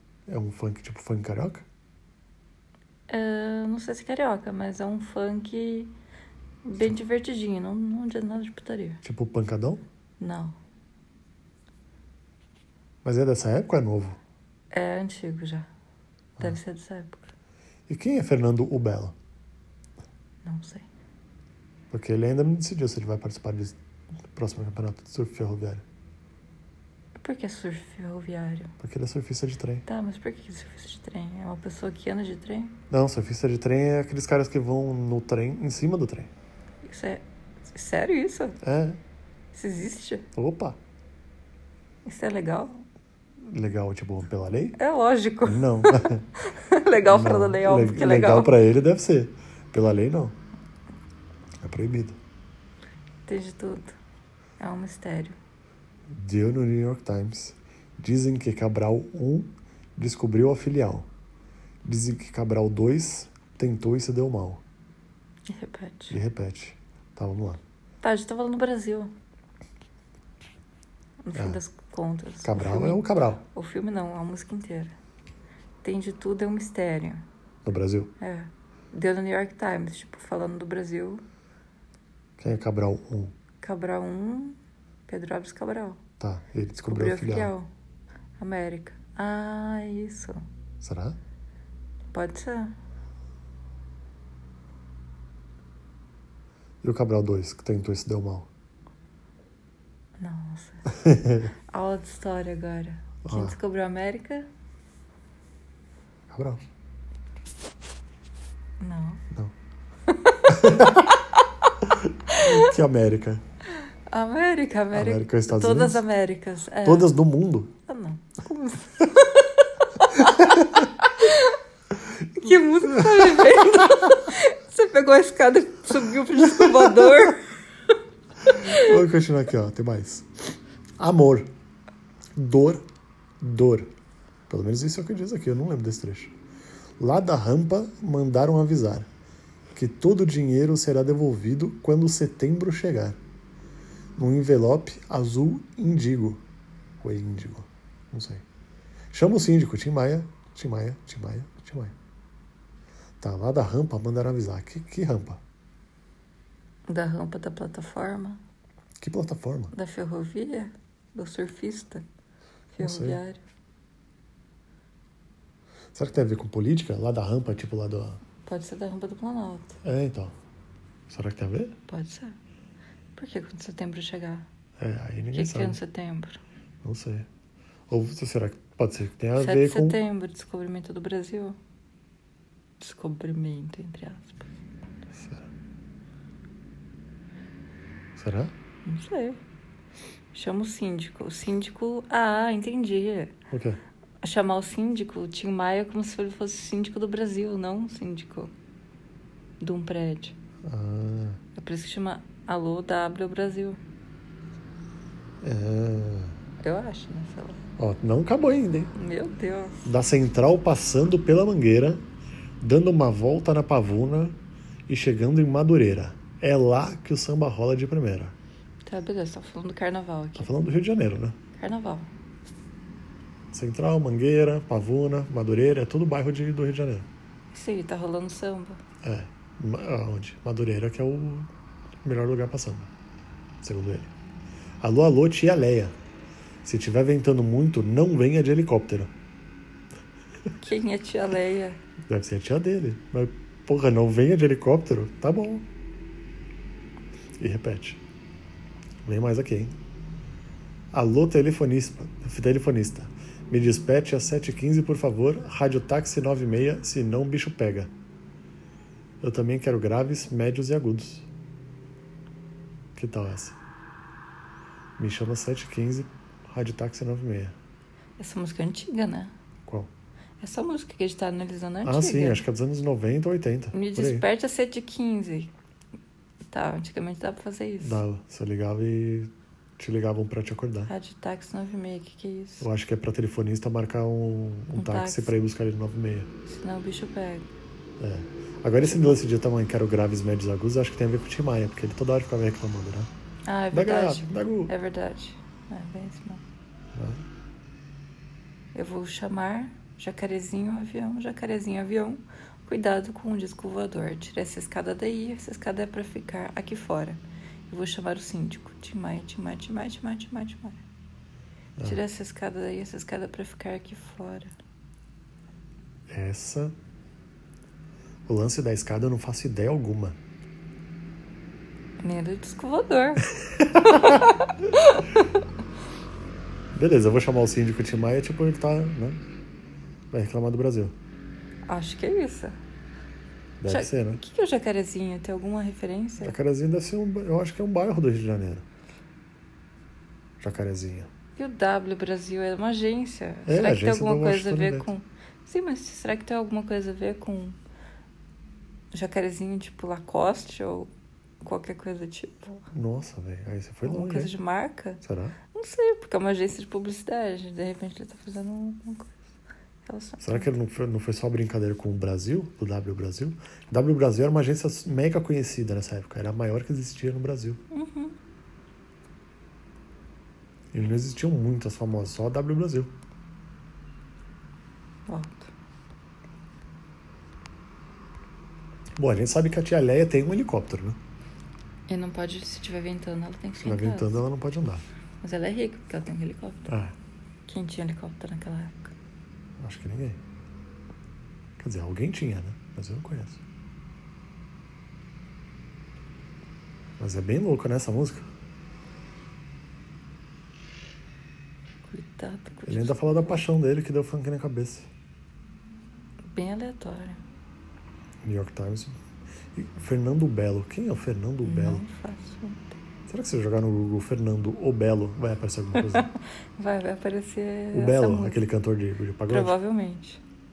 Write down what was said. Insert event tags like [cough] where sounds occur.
É um funk tipo funk carioca? É, não sei se é carioca, mas é um funk bem divertidinho. Não, não diz nada de putaria. Tipo pancadão? Não. Mas é dessa época ou é novo? É antigo já. Deve Ah. ser dessa época. E quem é Fernando o Belo? Não sei. Porque ele ainda não decidiu se ele vai participar desse- do próximo campeonato de surf ferroviário. Por que surf ferroviário? Porque ele é surfista de trem. Tá, mas por que que surfista de trem? É uma pessoa que anda de trem? Não, surfista de trem é aqueles caras que vão no trem, em cima do trem. Isso é. Sério isso? É, Isso existe? opa, Isso é legal? legal, tipo, pela [laughs] lei? É lógico. Não. legal Não, fora da lei, óbvio le- que é legal. pra ele deve ser. Pela lei, não. É proibido. Tem de tudo. É um mistério. Deu no New York Times. Dizem que Cabral 1 descobriu a filial. Dizem que Cabral 2 tentou e se deu mal. E E repete. repete. Tá, vamos lá. Tá, a gente tá falando do Brasil. No fim É. das contas. Cabral filme- é o Cabral, O filme não, a música inteira. Tem de tudo, é um mistério. no Brasil. É. Deu no New York Times, tipo, falando do Brasil. Quem é Cabral 1? Cabral 1, Pedro Alves Cabral. Tá, ele descobriu, Cobriu a filial. América. Ah, isso. Será? Pode ser. E o Cabral 2, que tentou e se deu mal? [laughs] Nossa. Aula de história agora. Quem Ah. descobriu a América? [laughs] Cabral. Não. Que América. América, América. América é Estados Todas Unidos? as Américas. É. Todas do mundo. Ah, não. [laughs] que música você tá vivendo? Você pegou a escada e subiu pro descobridor. Vamos continuar aqui, ó. Tem mais. Amor. Dor. Dor. Pelo menos isso é o que diz aqui, eu não lembro desse trecho. Lá da rampa, mandaram avisar que todo o dinheiro será devolvido quando setembro chegar. Num envelope azul índigo. Ou é índigo? Não sei. Chama o síndico, Tim Maia. Tim Maia, Tim Maia, Tim Maia. Tá, lá da rampa mandaram avisar. Que, que rampa? Da rampa da plataforma, Que plataforma? da ferrovia, do surfista, Não sei. ferroviário. Será que tem a ver com política? Lá da rampa, tipo lá do... Pode ser da rampa do Planalto. É, então. Será que tem a ver? Pode ser. Por que quando setembro chegar? É, aí O ninguém que, que é sabe. no setembro? Não sei. Ou se- será que pode ser que tenha a 7 ver de com. setembro, descobrimento do Brasil. Descobrimento, entre aspas. Será? Não sei. Chama o síndico. O síndico. Ah, entendi. O quê? Chamar o síndico, o Tim Maia, como se ele fosse síndico do Brasil, não um síndico de um prédio. Ah, É por isso que chama Alô W Brasil. é. Eu acho, né? Sei lá. Ó, não acabou ainda, hein? Meu Deus. Da central passando pela mangueira, dando uma volta na pavuna e chegando em Madureira. É lá que o samba rola de primeira. Tá, beleza, tá falando do carnaval Tá aqui. falando do Rio de Janeiro, né? Carnaval. Central, Mangueira, Pavuna, Madureira, é todo bairro de, do Rio de Janeiro. Sim, tá rolando samba. É. Ma- Aonde? Madureira, que é o melhor lugar pra samba, segundo ele. Alô, alô, tia Leia. Se tiver ventando muito, não venha de helicóptero. Quem é tia Leia? Deve ser a tia dele. Mas, porra, não venha de helicóptero? Tá bom. E repete. Vem mais aqui, hein? Alô, telefonista. telefonista. Me despete às 7h15, por favor. Rádio Táxi 96, senão o bicho pega. Eu também quero graves, médios e agudos. Que tal essa? Me chama às 7h15, Rádio Táxi 96. Essa música é antiga, né? Qual? Essa música que a gente tá analisando é antiga. Ah, sim, acho que é dos anos 90 ou 80. Me por aí. desperte às 7h15. Tá, antigamente dava pra fazer isso. Dava. Você ligava e te ligavam pra te acordar. Rádio Táxi 96, que que é isso? Eu acho que é pra telefonista marcar um, um Um táxi táxi. pra ir buscar ele no 96. Senão o bicho pega. É. Agora esse lance de eu tamanho quero graves, médios, agudos, eu acho que tem a ver com o Tim Maia, porque ele toda hora ficava reclamando, né? Ah, é Da grave, verdade. da agudo. É verdade. É bem isso mesmo. né? Eu vou chamar jacarezinho avião, jacarezinho avião. Cuidado com o disco voador. Tira essa escada daí, essa escada é pra ficar aqui fora. Eu vou chamar o síndico. Timai, Timai, Timai, Timai, Timai, Timai. Tira essa escada daí, essa escada é pra ficar aqui fora. Essa. O lance da escada eu não faço ideia alguma. Nem do disco [laughs] voador. Beleza, eu vou chamar o síndico Tim Maia, tipo, ele tá, né? Vai reclamar do Brasil. Acho que é isso. Deve Ja- ser, O né? que que é o jacarezinho? Tem alguma referência? Jacarezinho deve ser um. Eu acho que é um bairro do Rio de Janeiro. Jacarezinho. E o W Brasil é uma agência. É, será que agência tem alguma do coisa a Washington ver Neto. com. Sim, mas será que tem alguma coisa a ver com jacarezinho tipo Lacoste ou qualquer coisa do tipo? Nossa, velho. Aí você foi alguma longe. coisa hein? de marca? Será? Não sei, porque é uma agência de publicidade. De repente ele tá fazendo alguma coisa. relacionada. Será que ele não foi, não foi só brincadeira com o Brasil? Do W Brasil? W Brasil era uma agência mega conhecida nessa época. Era a maior que existia no Brasil. Uhum. E não existiam muitas famosas, só a W Brasil. Volto. Bom, a gente sabe que a tia Leia tem um helicóptero, né? E não pode, se tiver ventando, ela tem que Se ficar vai em casa. ventando, ela não pode andar. Mas ela é rica, porque ela tem um helicóptero. Ah, Quem tinha helicóptero naquela época? acho que ninguém. Quer dizer, alguém tinha, né? Mas eu não conheço. Mas é bem louco, né, essa música? Cuidado com Ele isso. ainda fala da paixão dele que deu funk na cabeça. Bem aleatório. New York Times. E Fernando Belo. Quem é o Fernando Belo? Não faço. Será que se eu jogar no Google Fernando O Belo vai aparecer alguma [laughs] coisa? Vai, vai aparecer. o essa Belo, música. aquele cantor de, de pagode. Provavelmente.